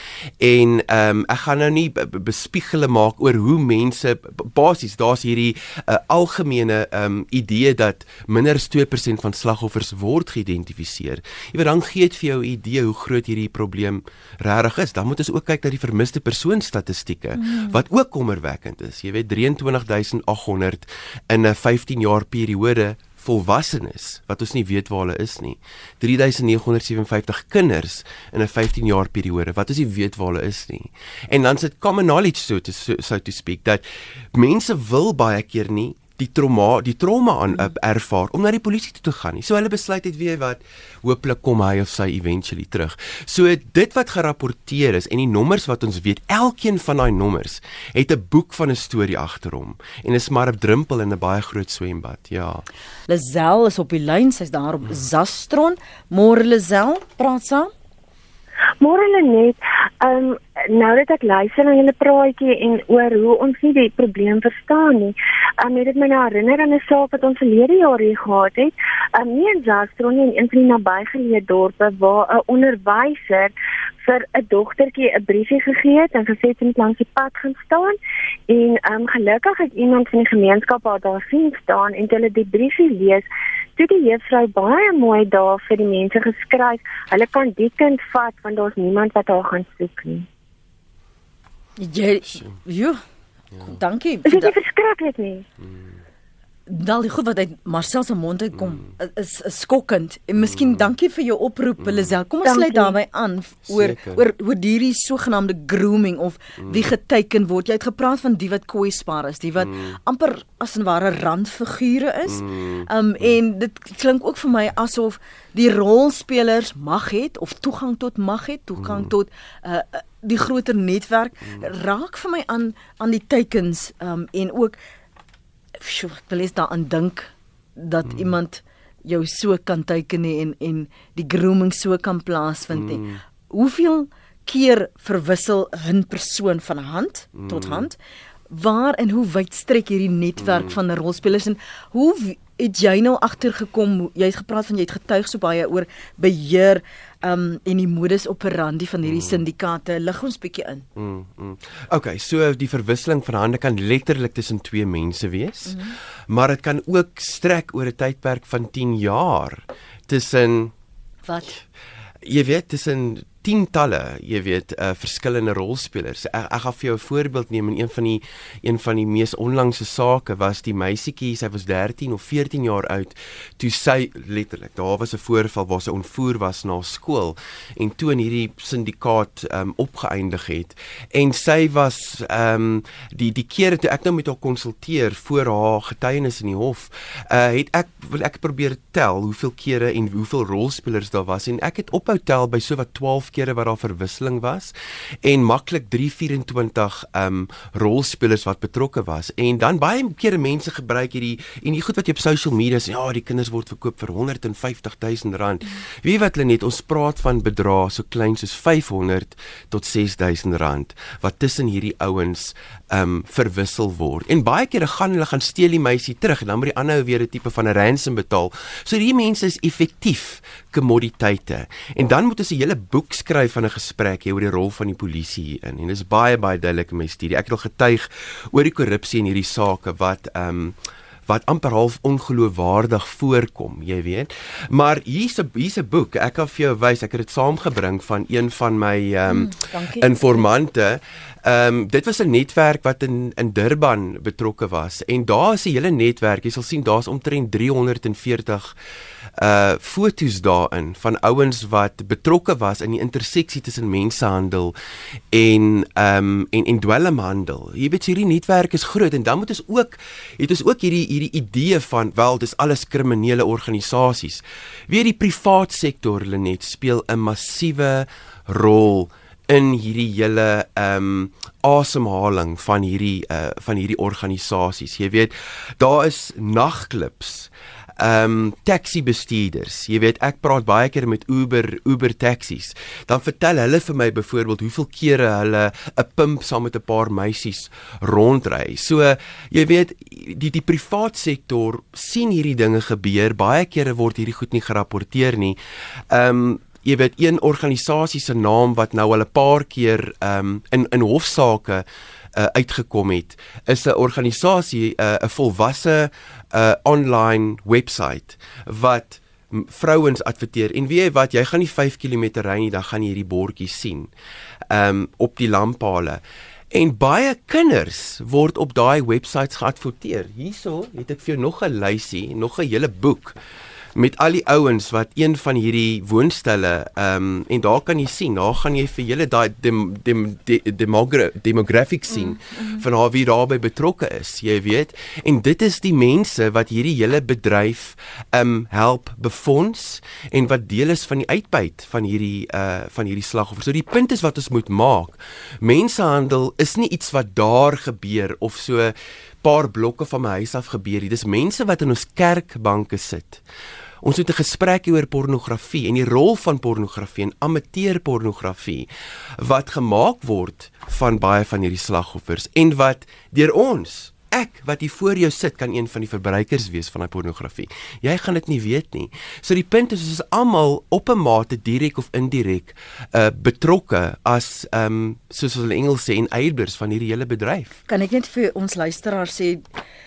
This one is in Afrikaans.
En ehm um, ek gaan nou nie bespiegele maak oor hoe mense basies daar's hierdie uh, algemene ehm um, idee dat minder as 2% van slagoffers word geïdentifiseer. Jy weet dan gee dit vir jou idee hoe groot hierdie probleem regtig is, dan moet ons ook kyk na die vermiste persoon statistieke mm. wat ook kommerwekkend is. Jy weet 23800 in 'n 15 jaar periode volwassenes wat ons nie weet waar hulle is nie. 3957 kinders in 'n 15 jaar periode wat ons nie weet waar hulle is nie. En dan sit common knowledge so to so to speak dat mense wil baie keer nie die trauma die trauma aan uh, ervaar om na die polisie toe te gaan nie. So hulle besluit het weet wat hooplik kom hy of sy eventually terug. So dit wat gerapporteer is en die nommers wat ons weet, elkeen van daai nommers het 'n boek van 'n storie agter hom en is maar 'n drumpel in 'n baie groot swembad. Ja. Lazel is op die lyn, sy's daar op Zastron. Môre Lazel, praat saam. Môre net, ehm um, nou dat ek luister na julle praatjie en oor hoe ons nie die probleem verstaan nie. Ehm um, het dit my nou herinner aan 'n saak wat ons verlede jaar hier gehad het. Ehm um, nie in Zastron nie, in die nabygeleë dorpe waar 'n onderwyser vir 'n dogtertjie 'n briefie gegee het en gesê sy moet langs die pad gaan staan en ehm um, gelukkig het iemand van die gemeenskap haar daar sien staan en hulle die briefie lees toe die juffrou baie mooi daar vir die mense geskryf. Hulle kan die kind vat want daar's niemand wat haar gaan soek nie. Jy jo. Ja. Dankie. Dit is verskriklik nie. Hmm dal die goed wat uit Marcel se mond uitkom mm. is, is skokkend. En miskien mm. dankie vir jou oproep, mm. Lisel. Kom ons sluit daarby aan oor oor oor hierdie sogenaamde grooming of mm. wie geteken word. Jy het gepraat van die wat kwesbaar is, die wat mm. amper as 'n ware randfigure is. Mm. Um en dit klink ook vir my asof die rolspelers mag het of toegang tot mag het, toegang mm. tot uh die groter netwerk mm. raak vir my aan aan die teikens um en ook sjoe, ek wil eens daaraan dink dat mm. iemand jou so kan teiken en en die grooming so kan plaasvind nie. Mm. Hoeveel keer verwissel 'n persoon van hand mm. tot hand? Waar en hoe wyd strek hierdie netwerk mm. van rolspelers en hoe het jy nou agtergekom? Jy het gepraat van jy het getuig so baie oor beheer um en die modus operandi van hierdie mm. syndikaate lig ons bietjie in. Mm, mm. Okay, so die verwisseling van hande kan letterlik tussen twee mense wees. Mm. Maar dit kan ook strek oor 'n tydperk van 10 jaar tussen wat jy weet tussen tientalle, jy weet, uh verskillende rolspelers. Ek, ek gaan vir jou 'n voorbeeld neem in een van die een van die mees onlangse sake was die meisietjie, sy was 13 of 14 jaar oud, toe sy letterlik, daar was 'n voorval waar sy ontvoer was na skool en toe in hierdie syndikaat um opgeëindig het. En sy was um die die kere toe ek nou met haar konsulteer voor haar getuienis in die hof, uh het ek wil ek probeer tel hoeveel kere en hoeveel rolspelers daar was en ek het ophou tel by so wat 12 kere wat daar verwisseling was en maklik 324 um rolspelers wat betrokke was. En dan baie kere mense gebruik hierdie en die goed wat jy op social media sê ja die kinders word verkoop vir 150 000 rand wie wat hulle net ons praat van bedrae so klein soos 500 tot 6000 rand wat tussen hierdie ouens um verwissel word. En baie kere gaan hulle gaan steel die meisie terug en dan moet die ander ou weer 'n tipe van 'n ransom betaal. So hierdie mense is effektief kommoditeite en dan moet ons 'n hele boek skryf van 'n gesprek hier oor die rol van die polisie hierin. En dis baie baie duidelik in my studie. Ek het al getuig oor die korrupsie in hierdie sake wat ehm um, wat amper half ongeloofwaardig voorkom, jy weet. Maar hier's 'n hier's 'n boek. Ek kan vir jou wys. Ek het dit saamgebring van een van my ehm um, mm, informante. Ehm um, dit was 'n netwerk wat in in Durban betrokke was en daar is 'n hele netwerk. Jy sal sien daar's omtrent 340 uh fotos daarin van ouens wat betrokke was in die interseksie tussen mensenhandel en ehm um, en en dwelmhandel. Jy weet hierdie netwerk is groot en dan moet ons ook het ons ook hierdie hierdie idee van wel dis alles kriminele organisasies. Wie die privaat sektor Lenet speel 'n massiewe rol in hierdie hele ehm um, asemhaling van hierdie uh van hierdie organisasies. Jy weet, daar is nagklubs ehm um, taxi bestuurders. Jy weet, ek praat baie keer met Uber Uber taksies. Dan vertel hulle vir my byvoorbeeld hoeveel kere hulle 'n pimp saam met 'n paar meisies rondry. So, jy weet, die die privaat sektor sien hierdie dinge gebeur. Baie kere word hierdie goed nie gerapporteer nie. Ehm um, jy weet, een organisasie se naam wat nou al 'n paar keer ehm um, in in hofsaake uh, uitgekom het is 'n organisasie eh, 'n uh, volwasse uh, online webwerf wat vrouens adverteer. En weet jy wat jy gaan nie 5 km ry nie dan gaan jy hierdie bordjies sien um, op die lamppale en baie kinders word op daai webwerf geadverteer. Hierso het ek vir jou nog 'n lysie nog 'n hele boek met al die ouens wat een van hierdie woonstelle ehm um, en daar kan jy sien, daar gaan jy vir julle daai dem, dem, dem, demogra demographic sien mm, mm. van hoe wie daarbey betrokke is, jy weet. En dit is die mense wat hierdie hele bedryf ehm um, help befonds en wat deel is van die uitbuit van hierdie uh van hierdie slagoffers. So die punt is wat ons moet maak. Mensehandel is nie iets wat daar gebeur of so paar blokke van my huis af gebeur. Dit is mense wat in ons kerkbanke sit. Ons het 'n gesprek oor pornografie en die rol van pornografie en amateurpornografie wat gemaak word van baie van hierdie slagoffers en wat deur ons ek wat hier voor jou sit kan een van die verbruikers wees van daai pornografie. Jy gaan dit nie weet nie. So die punt is ons is almal op 'n mate direk of indirek uh betrokke as ehm um, soos hulle Engels sê enablers van hierdie hele bedryf. Kan ek net vir ons luisteraars sê